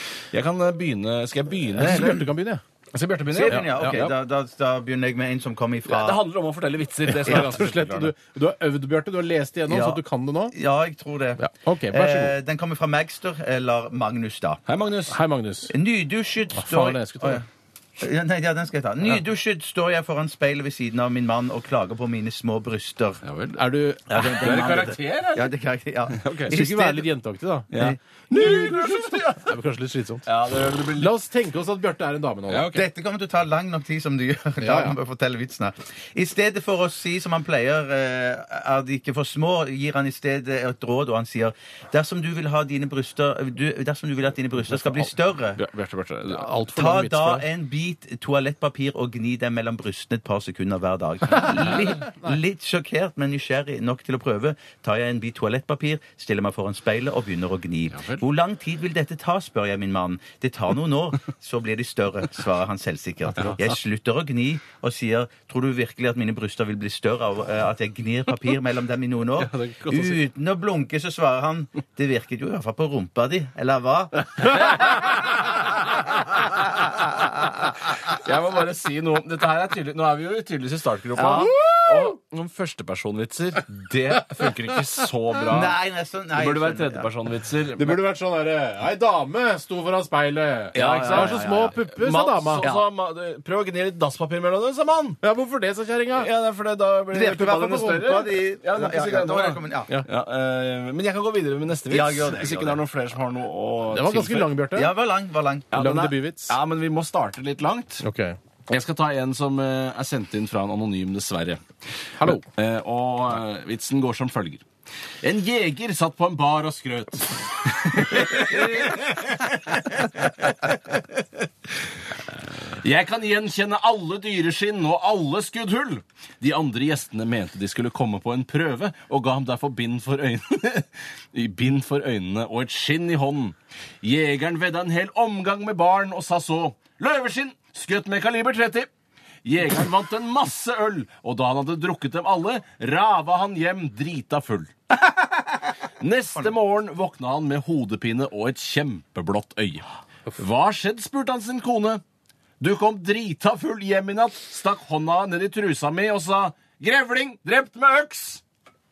Jeg kan eh, begynne Skal jeg begynne? Jeg syns eller? Bjarte kan begynne, jeg. Skal Bjarte begynne? Ser du den, ja? Ok, Ja. Da, da, da begynner jeg med en som kom ifra Det handler om å fortelle vitser. Det som er Rett og ganske slett. selvforklarende. Du, du har øvd, Bjarte. Du har lest igjennom, Ja. så du kan det nå. Ja, jeg tror det. Ja, ok, vær så god. Eh, den kommer fra Magster, eller Magnus, da. Hei, Magnus. Hei, Magnus. Nydusjet faen, står jeg skulle ta den. Å, ja. Ja, Nei, ja, den skal jeg ta. Nydusjet står jeg foran speilet ved siden av min mann og klager på mine små bryster. Ja vel. Er du Ja, det Er det karakter, eller? Ja, det kan jeg, ja. Ok. Skulle ikke være litt jenteaktig, da? Ja. Det er kanskje litt slitsomt. Ja, det, det blir La oss tenke oss at Bjarte er en dame nå. ja, ok. Dette kommer til å ta lang nok tid som du gjør. Da Ja, ja. må jeg fortelle vitsen her. I stedet for å si som han pleier, eh, er de ikke for små, gir han i stedet et råd, og han sier dersom du vil, ha dine bryster, du, dersom du vil at dine bryster skal bli større, Bjarte, Bjarte. du- Altfor ta lang vits da for deg. en bit toalettpapir og gni dem mellom brystene et par sekunder hver dag. Litt, litt sjokkert, men nysgjerrig nok til å prøve, tar jeg en bit toalettpapir, stiller meg foran speilet og begynner å gni. vel. Hvor lang tid vil dette ta, spør jeg min mann. Det tar noen år, så blir de større, svarer han selvsikkert. Jeg slutter å gni og sier, tror du virkelig at mine bryster vil bli større av eh, at jeg gnir papir mellom dem i noen år? Ja, det er godt å si. Uten å blunke så svarer han, det virket jo i hvert fall på rumpa di, eller hva? Jeg må bare si noe. Dette her er tydelig. Nå er vi jo tydeligvis i startgropa. Og noen førstepersonvitser, det funker ikke så bra. Nei, nei, så, nei, det burde jeg være skjønner, ja. tredjepersonvitser. Det burde vært sånn derre Ei dame sto foran speilet. Ja, ikke ja, sant? ja, Har så ja, små ja. pupper, sa Mats, dama. også, ma- det- Prøv å gni litt dasspapir mellom dem, sa mann! Ja, hvorfor det, sa kjerringa? Ja, det er fordi da blir Det virker i hvert fall på puppa dine rumpa større. di- Ja, det er ikke Ja, ja, så nå har greit nå, jeg kommet- da. ja. Ja, eh, Men jeg kan gå videre med neste vits. Ja, gjør det, hvis gjør ikke det er noen flere som har noe å Det var ganske lang, Bjarte. Ja, var lang, var lang. Ja, lang den er- debutvits. Ja, men vi må starte litt langt. Ok. Jeg skal ta en som eh, er sendt inn fra en anonym, dessverre. Hallo. Eh, og eh, vitsen går som følger. En jeger satt på en bar og skrøt. Jeg kan gjenkjenne alle dyreskinn og alle skuddhull. De andre gjestene mente de skulle komme på en prøve, og ga ham derfor bind for øynene, i bind for øynene og et skinn i hånden. Jegeren vedda en hel omgang med barn og sa så løveskinn, skutt med kaliber 30. Jegeren vant en masse øl, og da han hadde drukket dem alle, rava han hjem drita full. Neste morgen våkna han med hodepine og et kjempeblått øye. Hva har skjedd, spurte han sin kone. Du kom drita full hjem i natt, stakk hånda ned i trusa mi og sa 'Grevling drept med øks'.